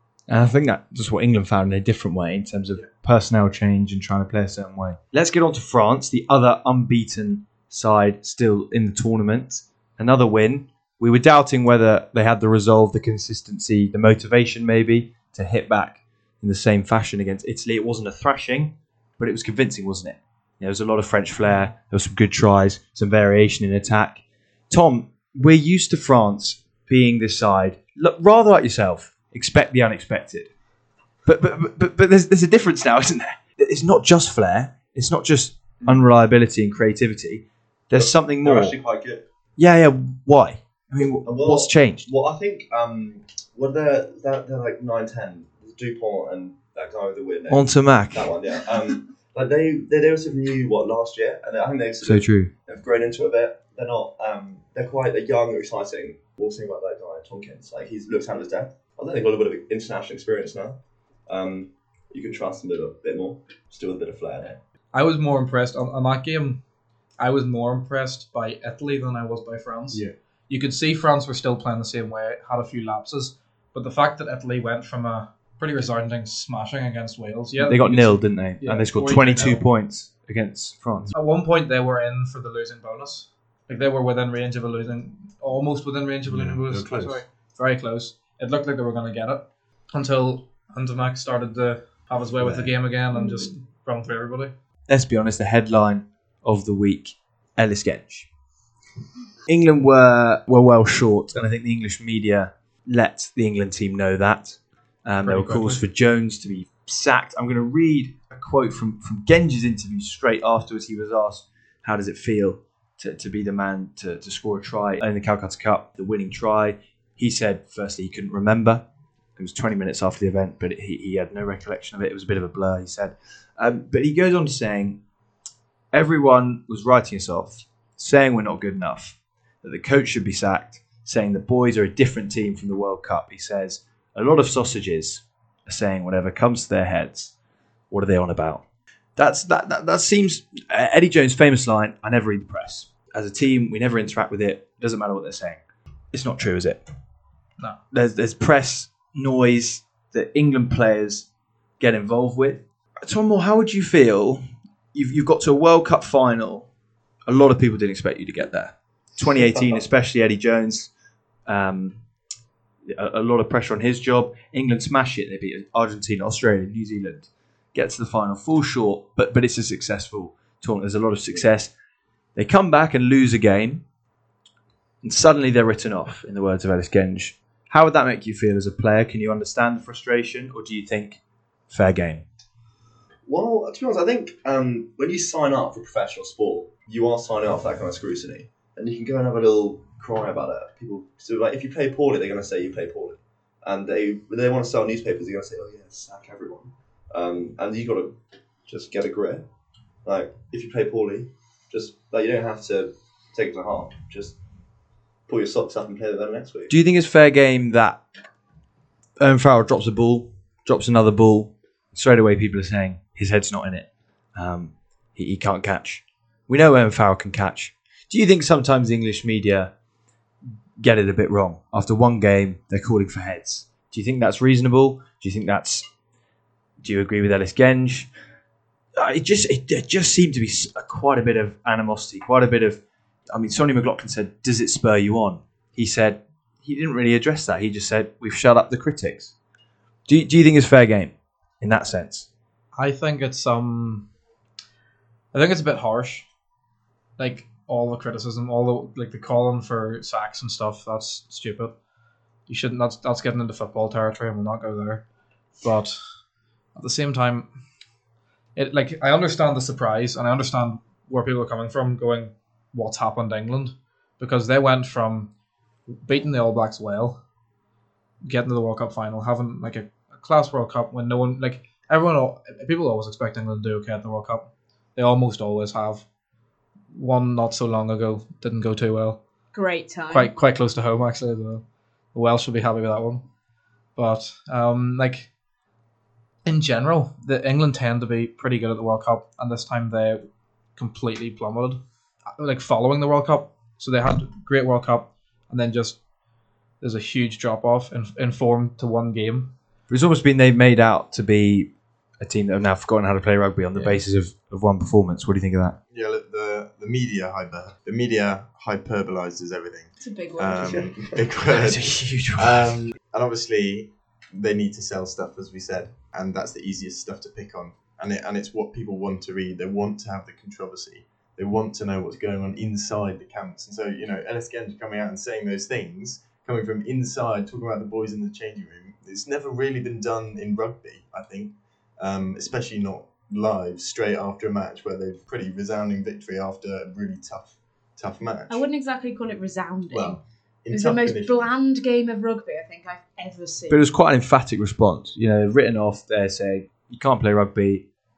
And I think that's what England found in a different way in terms of personnel change and trying to play a certain way. Let's get on to France, the other unbeaten side still in the tournament. Another win. We were doubting whether they had the resolve, the consistency, the motivation maybe to hit back in the same fashion against Italy. It wasn't a thrashing, but it was convincing, wasn't it? There was a lot of French flair. There were some good tries, some variation in attack. Tom, we're used to France being this side, look, rather like yourself, expect the unexpected. But but but- but, but there's, there's a difference now, isn't there? It's not just flair. It's not just unreliability and creativity. There's something They're more. actually quite good. Yeah, yeah. Why? I mean, wh- Well- what's changed? Well, I think um, what they're, they're they're like nine ten Dupont and that guy with the weird name. On to Mac. that one, yeah. Um, like they they they sort of knew what last year, and I think they've So sort true. of have grown into it a bit. They're not um, they're quite they're young and exciting. We'll see about that guy Tompkins. Like he's looks out of his depth. I think they've got a bit of international experience now. Um, you can trust them a little bit more, still with a bit of flair. There. I was more impressed on, on that game. I was more impressed by Italy than I was by France. Yeah. You could see France were still playing the same way, had a few lapses, but the fact that Italy went from a pretty resounding smashing against Wales, yeah, they got you could nil, didn't they? Yeah, and they scored 42 22 nil. points against France. see- At one point, they were in for the losing bonus. Like they were within range of a losing, almost within range of a Yeah, losing they were bonus. close. Sorry, very close. It looked like they were going to get it until Huntermack started to have his way with the game again and just run through everybody. let's be honest, the headline of the week, Ellis Gench. England were were well short, and I think the English media let the England team know that. Um, there Pretty were calls for quickly. Jones to be sacked. I'm going to read a quote from, from Genji's interview straight afterwards. He was asked, How does it feel to, to be the man to, to score a try in the Calcutta Cup, the winning try? He said, firstly, he couldn't remember. It was 20 minutes after the event, but he, he had no recollection of it. It was a bit of a blur, he said. Um, but he goes on to saying, Everyone was writing us off, saying we're not good enough, that the coach should be sacked, saying the boys are a different team from the World Cup. He says, A lot of sausages are saying whatever comes to their heads. What are they on about? That's that, that, that seems uh, Eddie Jones' famous line I never read the press. As a team, we never interact with it. It doesn't matter what they're saying. It's not true, is it? No. There's, there's press noise that England players get involved with. Tom Moore, how would you feel? You've, you've got to a World Cup final. A lot of people didn't expect you to get there. 2018, especially Eddie Jones, um, a, a lot of pressure on his job. England smash it. They beat Argentina, Australia, New Zealand. Get to the final, fall short, but but it's a successful tournament. There's a lot of success. They come back and lose a game, and suddenly they're written off. In the words of Ellis Genge, how would that make you feel as a player? Can you understand the frustration, or do you think fair game? Well, to be honest, I think um, when you sign up for professional sport, you are signing up for that kind of scrutiny, and you can go and have a little cry about it. People, so like if you play poorly, they're going to say you play poorly, and they when they want to sell newspapers, they're going to say, oh yeah, sack everyone, um, and you got to just get a grip. Like if you play poorly, just like you don't have to take it to heart. Just pull your socks up and play better next week. Do you think it's fair game that Owen Farrell drops a ball, drops another ball, straight away people are saying his head's not in it. Um, he, he can't catch. We know Owen Farrell can catch. Do you think sometimes the English media get it a bit wrong? After one game, they're calling for heads. Do you think that's reasonable? Do you think that's? Do you agree with Ellis Genge? Uh, it just it, there just seemed to be s- quite a bit of animosity, quite a bit of. I mean, Sonny McLaughlin said, "Does it spur you on?" He said he didn't really address that. He just said, "We've shut up the critics." Do you, do you think it's fair game in that sense? I think it's um, I think it's a bit harsh. Like all the criticism, all the like the calling for sacks and stuff. That's stupid. You shouldn't. That's that's getting into football territory, and we'll not go there. But at the same time, it like I understand the surprise, and I understand where people are coming from, going, "What's happened, to England?" Because they went from beating the All Blacks well, getting to the World Cup final, having like a, a class World Cup when no one like everyone al- people always expect England to do okay at the World Cup. They almost always have. One not so long ago didn't go too well. Great time. Quite quite close to home actually. The, the Welsh will be happy with that one. But um, like in general, the England tend to be pretty good at the World Cup, and this time they completely plummeted. uh, Like following the World Cup, so they had great World Cup, and then just there's a huge drop off in, in form to one game. It's almost been they've made out to be a team that have now forgotten how to play rugby on the Yeah. basis of, of one performance. What do you think of that? Yeah, look, the the media hyper the media hyperbolizes everything. It's a big one. Um, big word. That's a huge one. Um, and obviously, they need to sell stuff, as we said, and that's the easiest stuff to pick on. And it, and it's what people want to read. They want to have the controversy. They want to know what's going on inside the camps. And so, you know, Ellis Genge coming out and saying those things, coming from inside, talking about the boys in the changing room, it's never really been done in rugby, I think, um, especially not live straight after a match where they've pretty resounding victory after a really tough, tough match. I wouldn't exactly call it resounding. Well, in it was the tough most conditions. bland game of rugby I think I've ever seen. But it was quite an emphatic response. You know, written off, they're saying, you can't play rugby,